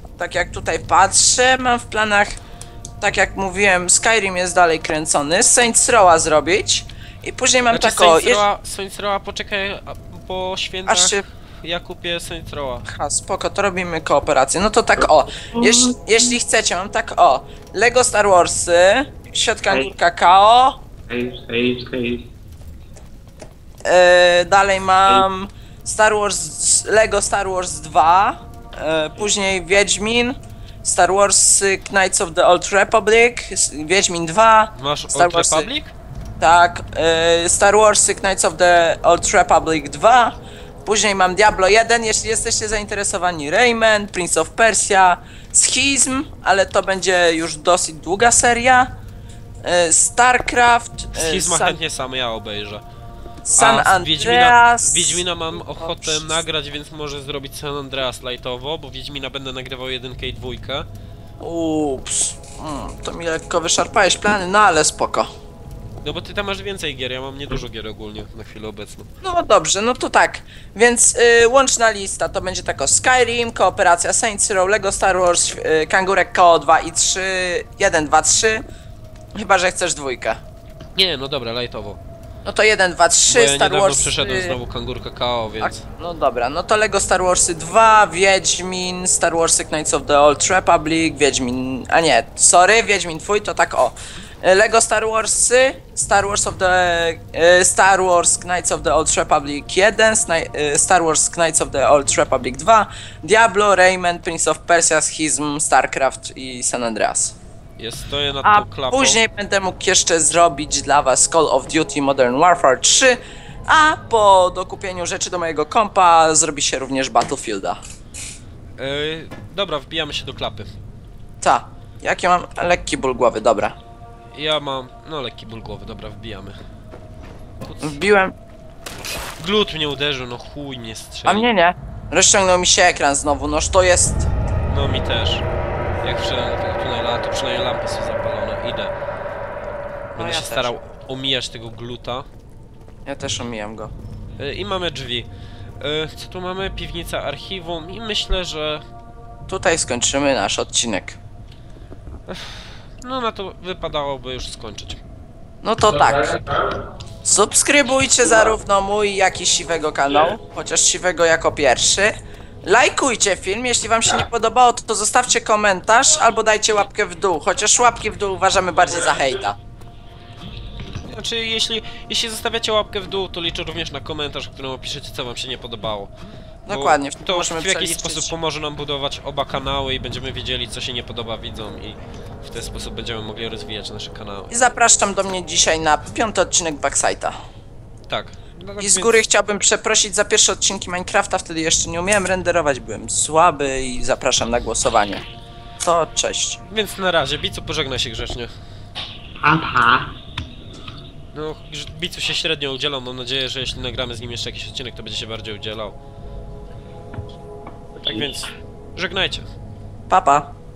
tak jak tutaj patrzę, mam w planach, tak jak mówiłem, Skyrim jest dalej kręcony, Saints Row'a zrobić i później mam Znaczy, tak o, Saints Row'a- Saints Row'a, poczekaj, po świętach aż się, ja kupię Saints Row'a. ha, spoko, to robimy kooperację, no to tak o, jeśli, jeśli chcecie, mam tak o, Lego Star Warsy, Środka. Kakao, Save, save, save. e, dalej mam Star Wars, Lego Star Wars 2, e, później Wiedźmin, Star Wars Knights of the Old Republic, Wiedźmin 2, Masz Star Old Warsy. Republic? tak, e, Star Wars Knights of the Old Republic 2, później mam Diablo 1, jeśli jesteście zainteresowani, Rayman, Prince of Persia, Schism, ale to będzie już dosyć długa seria, StarCraft, e, Schizma San, chętnie sam ja obejrzę. San A z Wiedźmina, Andreas, Wiedźmina mam ochotę wszystko. nagrać, więc może zrobić San Andreas lightowo, bo Wiedźmina będę nagrywał jedynkę i dwójkę. Ups, mm, to mi lekko wyszarpałeś plany, no ale spoko. No bo ty tam masz więcej gier, ja mam niedużo gier ogólnie na chwilę obecną. No dobrze, no to tak. Więc y, łączna lista to będzie tako Skyrim, kooperacja Saints Row, Lego Star Wars, y, Kangurek KO 2 i 3, 1, 2, 3. Chyba, że chcesz dwójkę. Nie, no dobra, lightowo. No to 1, 2, Bo 3, ja Star Wars. przeszedłem znowu Kangur Kakao, a, więc... no dobra, no to Lego Star Warsy 2, Wiedźmin, Star Wars Knights of the Old Republic, Wiedźmin. A nie, sorry, Wiedźmin twój to tak o. Lego Star Warsy, Star Wars of the. y, Star Wars Knights of the Old Republic 1, Sni- y, Star Wars Knights of the Old Republic 2, Diablo, Rayman, Prince of Persia, Schism, StarCraft i San Andreas. Jest, stoję nad A tą klapą. później będę mógł jeszcze zrobić dla was Call of Duty Modern Warfare 3, A po dokupieniu rzeczy do mojego kompa zrobi się również Battlefielda. Yy, dobra, wbijamy się do klapy. Ta, jak ja mam lekki ból głowy, dobra. Ja mam, no lekki ból głowy, dobra, wbijamy. Wbiłem, Glut mnie uderzył, no chuj mnie a strzelił. mnie nie. Rozciągnął mi się ekran znowu, noż to jest... No mi też. Jak wszedłem do tego tunela, to przynajmniej lampy są zapalone. Idę. Będę No ja się też. starał omijać tego gluta. Ja też omijam go. Yy, I mamy drzwi. Yy, co tu mamy? Piwnica archiwum i myślę, że... Tutaj skończymy nasz odcinek. No na to wypadałoby już skończyć. No to tak. Subskrybujcie zarówno mój, jak i siwego kanał, chociaż siwego jako pierwszy. Lajkujcie film, jeśli wam się nie podobało, to, to zostawcie komentarz albo dajcie łapkę w dół, chociaż łapki w dół uważamy bardziej za hejta. Znaczy, jeśli, jeśli zostawiacie łapkę w dół, to liczę również na komentarz, w którym opiszecie, co wam się nie podobało. Bo Dokładnie, wtedy To możemy w jakiś przeliczyć. sposób pomoże nam budować oba kanały i będziemy wiedzieli, co się nie podoba widzom i w ten sposób będziemy mogli rozwijać nasze kanały. I zapraszam do mnie dzisiaj na piąty odcinek Backsite'a. Tak. No, tak I z więc- góry chciałbym przeprosić za pierwsze odcinki Minecrafta, wtedy jeszcze nie umiałem renderować, byłem słaby i zapraszam na głosowanie. To cześć. Więc na razie, Bicu pożegna się grzecznie. Aha. No, Bicu się średnio udzielał, mam nadzieję, że jeśli nagramy z nim jeszcze jakiś odcinek, to będzie się bardziej udzielał. Tak więc, żegnajcie. Papa.